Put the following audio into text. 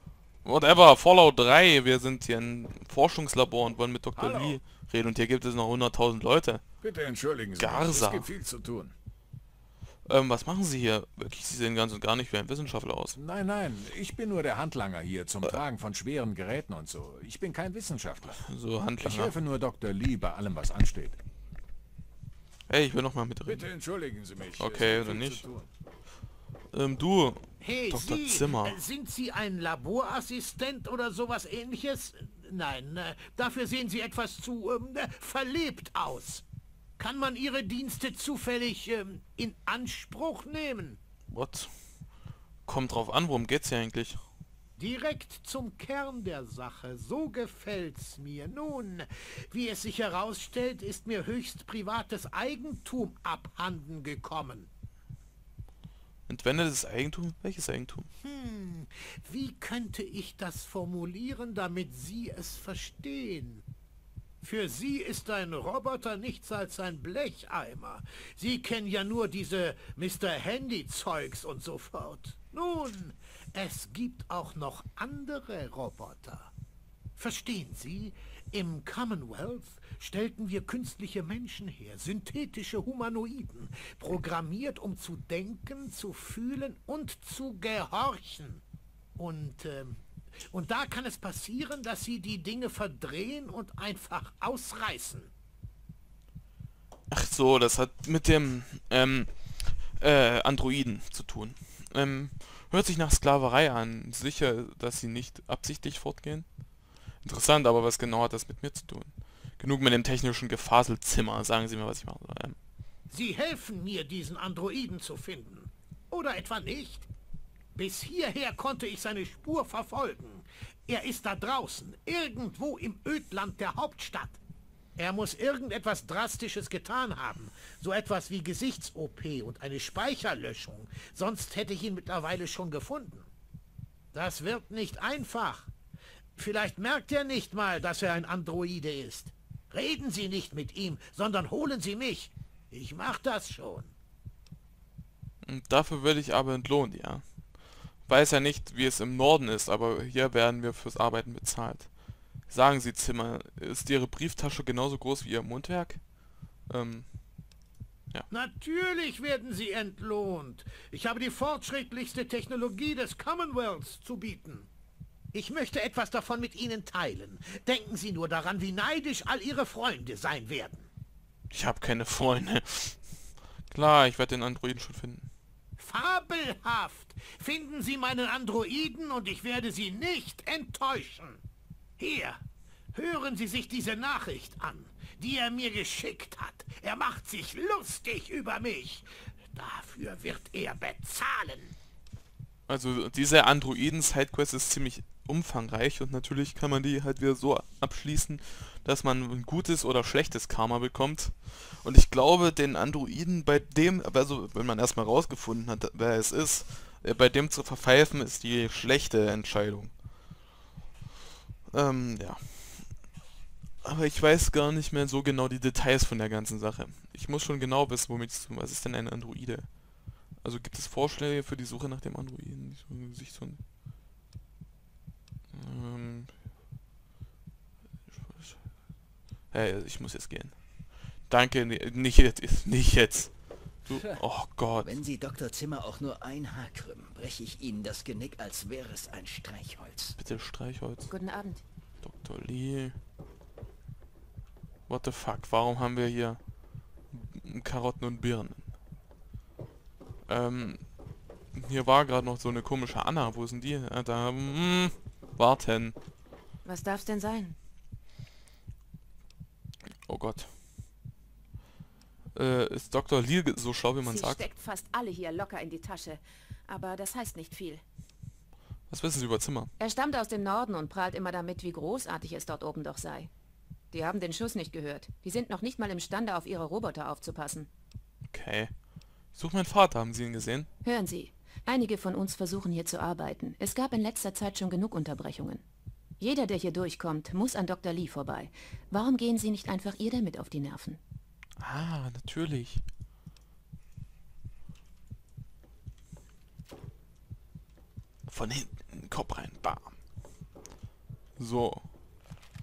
whatever, Fallout 3. Wir sind hier im Forschungslabor und wollen mit Dr. Hallo. Lee reden und hier gibt es noch 100.000 Leute. Bitte entschuldigen Sie Garza. mich, es gibt viel zu tun. Ähm, was machen Sie hier? Wirklich, Sie sehen ganz und gar nicht wie ein Wissenschaftler aus. Nein, nein, ich bin nur der Handlanger hier zum Tragen von schweren Geräten und so. Ich bin kein Wissenschaftler. So Ich Handlanger. helfe nur Dr. Lee bei allem, was ansteht. Hey, ich will noch mal mitreden. Bitte entschuldigen Sie mich. Okay, oder nicht? Ähm, du, Hey, Dr. Sie, Zimmer. äh, sind Sie ein Laborassistent oder sowas ähnliches? Nein, äh, dafür sehen Sie etwas zu ähm, äh, verlebt aus. Kann man Ihre Dienste zufällig ähm, in Anspruch nehmen? what? Kommt drauf an, worum geht's hier eigentlich? Direkt zum Kern der Sache, so gefällt's mir. Nun, wie es sich herausstellt, ist mir höchst privates Eigentum abhanden gekommen. Entwendetes Eigentum? Welches Eigentum? Hm, wie könnte ich das formulieren, damit Sie es verstehen? Für Sie ist ein Roboter nichts als ein Blecheimer. Sie kennen ja nur diese Mr. Handy-Zeugs und so fort. Nun, es gibt auch noch andere Roboter. Verstehen Sie, im Commonwealth stellten wir künstliche Menschen her, synthetische Humanoiden, programmiert, um zu denken, zu fühlen und zu gehorchen. Und, ähm, und da kann es passieren, dass sie die Dinge verdrehen und einfach ausreißen. Ach so, das hat mit dem, ähm, äh, Androiden zu tun. Ähm, hört sich nach Sklaverei an. Sicher, dass sie nicht absichtlich fortgehen? Interessant, aber was genau hat das mit mir zu tun? Genug mit dem technischen Gefaselzimmer. Sagen Sie mir, was ich machen soll. Ähm, Sie helfen mir, diesen Androiden zu finden. Oder etwa nicht? Bis hierher konnte ich seine Spur verfolgen. Er ist da draußen, irgendwo im Ödland der Hauptstadt. Er muss irgendetwas Drastisches getan haben. So etwas wie Gesichts-OP und eine Speicherlöschung. Sonst hätte ich ihn mittlerweile schon gefunden. Das wird nicht einfach. Vielleicht merkt er nicht mal, dass er ein Androide ist. Reden Sie nicht mit ihm, sondern holen Sie mich. Ich mach das schon. und dafür werde ich aber entlohnt, ja. Weiß ja nicht, wie es im Norden ist, aber hier werden wir fürs Arbeiten bezahlt. Sagen Sie, Zimmer, ist Ihre Brieftasche genauso groß wie Ihr Mundwerk? Ähm, Natürlich werden Sie entlohnt. Ich habe die fortschrittlichste Technologie des Commonwealths zu bieten. Ich möchte etwas davon mit Ihnen teilen. Denken Sie nur daran, wie neidisch all Ihre Freunde sein werden. ich habe keine Freunde. Klar, ich werde den Androiden schon finden. Fabelhaft! Finden Sie meinen Androiden und ich werde Sie nicht enttäuschen. Hier, hören Sie sich diese Nachricht an, die er mir geschickt hat. Er macht sich lustig über mich. Dafür wird er bezahlen. Also diese Androiden-Sidequest ist ziemlich umfangreich und natürlich kann man die halt wieder so abschließen, dass man ein gutes oder schlechtes Karma bekommt. Und ich glaube, den Androiden bei dem, also wenn man erstmal rausgefunden hat, wer es ist, äh, bei dem zu verpfeifen, ist die schlechte Entscheidung. Ähm, ja. Aber ich weiß gar nicht mehr so genau die Details von der ganzen Sache. Ich muss schon genau wissen, womit ich zu Was ist denn ein Androide? Also gibt es Vorschläge für die Suche nach dem Androiden? So ein Gesicht von. Ähm. Hey, ich muss jetzt gehen. Danke, ni- nicht jetzt, nicht jetzt. Du, oh Gott. Wenn Sie Dr. Zimmer auch nur ein Haar krümmen, breche ich Ihnen das Genick, als wäre es ein Streichholz. Bitte Streichholz. Guten Abend. Dr. Lee. What the fuck? Warum haben wir hier Karotten und Birnen? Ähm, hier war gerade noch so eine komische Anna. Wo sind die? Äh, da, mm, warten. Was darf's denn sein? Oh Gott. Äh, ist Dr. Ge- so schlau, wie man Sie sagt? steckt fast alle hier locker in die Tasche. Aber das heißt nicht viel. Was wissen Sie über Zimmer? Er stammt aus dem Norden und prahlt immer damit, wie großartig es dort oben doch sei. Die haben den Schuss nicht gehört. Die sind noch nicht mal imstande, auf ihre Roboter aufzupassen. Okay. Ich suche meinen Vater, haben Sie ihn gesehen? Hören Sie, einige von uns versuchen hier zu arbeiten. Es gab in letzter Zeit schon genug Unterbrechungen. Jeder, der hier durchkommt, muss an Dr. Lee vorbei. Warum gehen Sie nicht einfach ihr damit auf die Nerven? Ah, natürlich. Von hinten Kopf rein. Bam. So.